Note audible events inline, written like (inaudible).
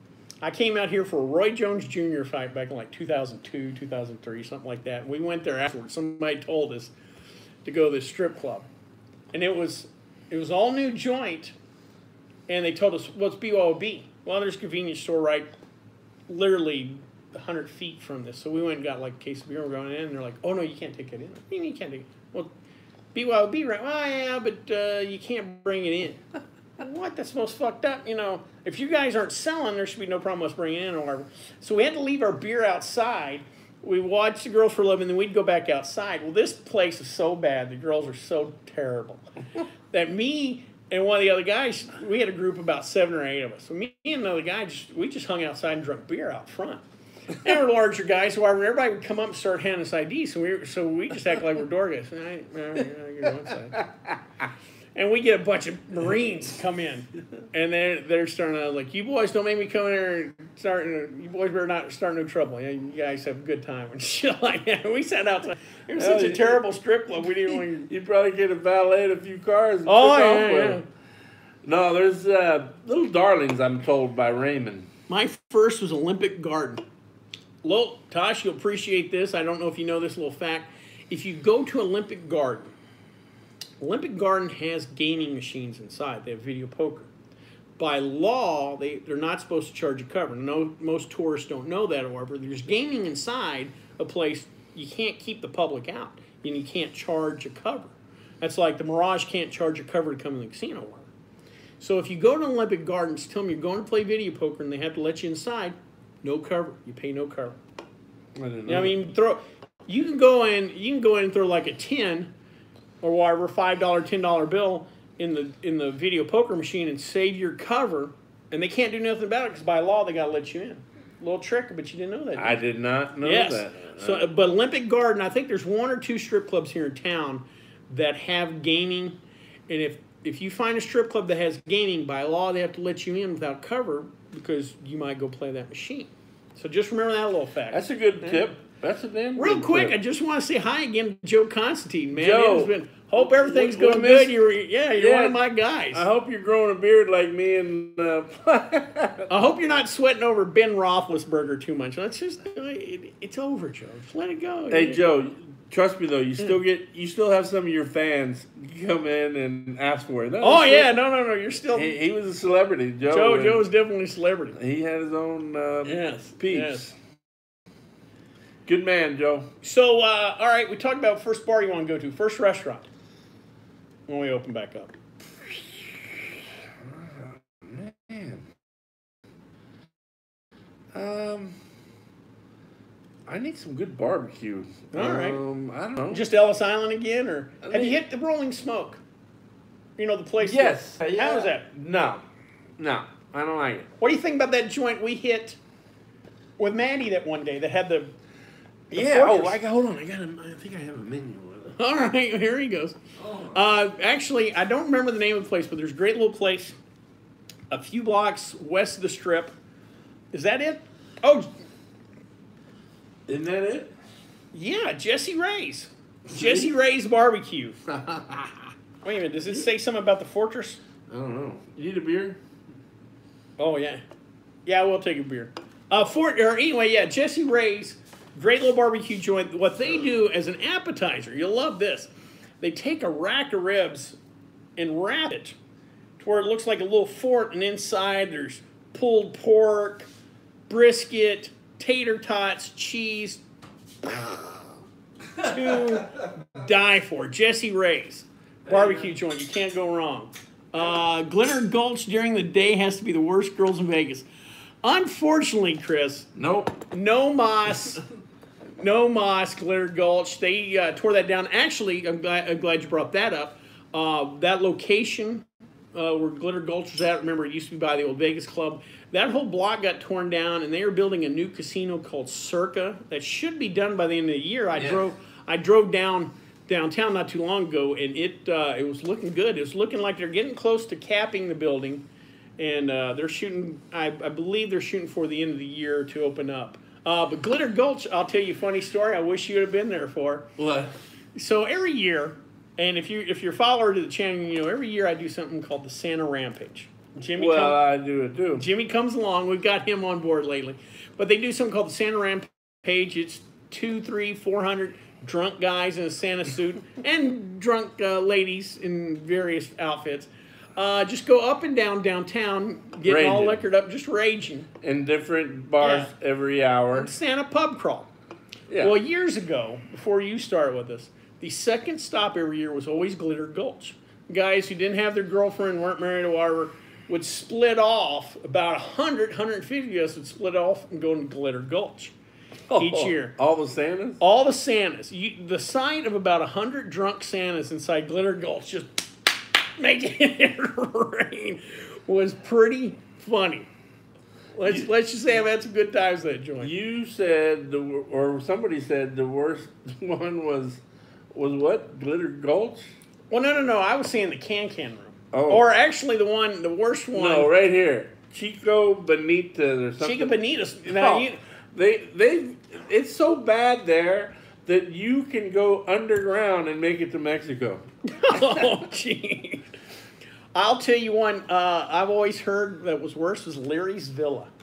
I came out here for a Roy Jones Jr. fight back in like 2002, 2003, something like that. We went there afterwards. Somebody told us to go to this strip club, and it was it was all new joint and they told us what's BYOB. Well, there's a convenience store right, literally hundred feet from this. So we went and got like a case of beer. We're going in, and they're like, "Oh no, you can't take it in." What do you mean you can't take it? Well, BYOB, right? Well, yeah, but uh, you can't bring it in. (laughs) what? That's most fucked up. You know, if you guys aren't selling, there should be no problem with us bringing it in or whatever. So we had to leave our beer outside. We watched the girls for a little and then we'd go back outside. Well, this place is so bad. The girls are so terrible (laughs) that me and one of the other guys, we had a group about seven or eight of us. So me and another guy, just we just hung outside and drank beer out front. They were larger guys, so everybody would come up and start handing us IDs. So we so we just act like we're door guys. All right, all right, you're going inside. And we get a bunch of Marines come in, and they're they're starting to like, you boys don't make me come in here and starting. You boys better not start no trouble. Yeah, you guys have a good time and (laughs) shit like that. We sat outside. It was Hell, such a terrible strip club. We didn't want to. You probably could have valeted a few cars. And Oh yeah, off yeah. No, there's uh, little darlings. I'm told by Raymond. My first was Olympic Garden. Lo, Tosh, you'll appreciate this. I don't know if you know this little fact. If you go to Olympic Garden, Olympic Garden has gaming machines inside. They have video poker. By law, they, they're not supposed to charge a cover. No, most tourists don't know that, however. There's gaming inside a place you can't keep the public out, and you can't charge a cover. That's like the Mirage can't charge a cover to come in the casino. So if you go to Olympic Gardens, tell them you're going to play video poker, and they have to let you inside, no cover. You pay no cover. I didn't You know. know, I mean, throw. You can go in. You can go in and throw like a ten, or whatever, five dollar, ten dollar bill in the in the video poker machine and save your cover, and they can't do nothing about it because by law they got to let you in. little trick, but you didn't know that. I did not know yes. that. So, uh, but Olympic Garden, I think there's one or two strip clubs here in town that have gaming, and if if you find a strip club that has gaming, by law they have to let you in without cover because you might go play that machine. So just remember that little fact. That's a good tip. That's a damn Real quick, I just want to say hi again to Joe Constantine, man. Joe. Been, hope everything's going good. You're, yeah, you're Yeah. one of my guys. I hope you're growing a beard like me and. Uh, (laughs) I hope you're not sweating over Ben Roethlisberger too much. Let's just, it, it's over, Joe. Just let it go. hey Joe, trust me though, you still get you still have some of your fans come in and ask for it. No, Oh yeah, still- no, no, no. You're still He, he was a celebrity, Joe. Joe. and Joe's definitely a celebrity. He had his own uh, Yes, peeps. yes. Good man, Joe. So, uh, all right, we talked about first bar you want to go to, first restaurant when we open back up. Man. Um, I need some good barbecue. All right. Um, I don't know. Just Ellis Island again, or I have you hit the Rolling Smoke? You know the place. yes. that- yeah. How is that? No, no, I don't like it. What do you think about that joint we hit with Maddie that one day that had the? Yeah. Oh. I got. Hold on. I got. A, I think I have a menu. (laughs) All right, here he goes. Uh, actually, I don't remember the name of the place, but there's a great little place a few blocks west of the strip. Is that it? Oh, Isn't that it? yeah, Jessie Rae's. Jessie Rae's Barbecue. (laughs) Wait a minute, does it say something about the fortress? I don't know. You need a beer? Oh yeah, yeah, we'll take a beer. Uh, Fort or anyway, yeah, Jessie Rae's. Great little barbecue joint. What they do as an appetizer, you'll love this. They take a rack of ribs and wrap it to where it looks like a little fort, and inside there's pulled pork, brisket, tater tots, cheese. (laughs) to die for. Jessie Rae's barbecue joint. You can't go wrong. Uh, Glitter Gulch during the day has to be the worst girls in Vegas. Unfortunately, Chris, Nope. no moss, (laughs) no moss, Glitter Gulch. They uh, tore that down. Actually, I'm glad, I'm glad you brought that up. Uh, that location uh, where Glitter Gulch was at, remember, it used to be by the old Vegas Club. That whole block got torn down, and they are building a new casino called Circa that should be done by the end of the year. I Yeah. drove, I drove down downtown not too long ago, and it uh, it was looking good. It was looking like they're getting close to capping the building, and uh, they're shooting. I, I believe they're shooting for the end of the year to open up. Uh, but Glitter Gulch, I'll tell you a funny story. I wish you would have been there for. What? So every year, and if you if you're a follower to the channel, you know every year I do something called the Santa Rampage. Jimmy Well, comes, I do it too. Jimmy comes along. We've got him on board lately, but they do something called the Santa Rampage. It's two, three, four hundred drunk guys in a Santa suit (laughs) and drunk uh, ladies in various outfits. Uh, just go up and down downtown, getting all liquored up, just raging. In different bars every hour. Santa pub crawl. Yeah. Well, years ago, before you started with us, the second stop every year was always Glitter Gulch. Guys who didn't have their girlfriend, weren't married or whatever, would split off. About 100, 150 of us would split off and go to Glitter Gulch each year. All the Santas? All the Santas. You, the sight of about 100 drunk Santas inside Glitter Gulch just (laughs) making it rain was pretty funny. Let's, let's just say I've had some good times at that joint. You said the or somebody said the worst (laughs) one was was what? Glitter Gulch? Well, no, no, no. I was saying the Can Can room. Oh. Or actually, the one, the worst one. No, right here. Chico Benitez or something. Chica Bonitas. Now, Oh, you, they they it's so bad there that you can go underground and make it to Mexico. (laughs) oh, gee. I'll tell you one. Uh, I've always heard that was worse was Larry's Villa.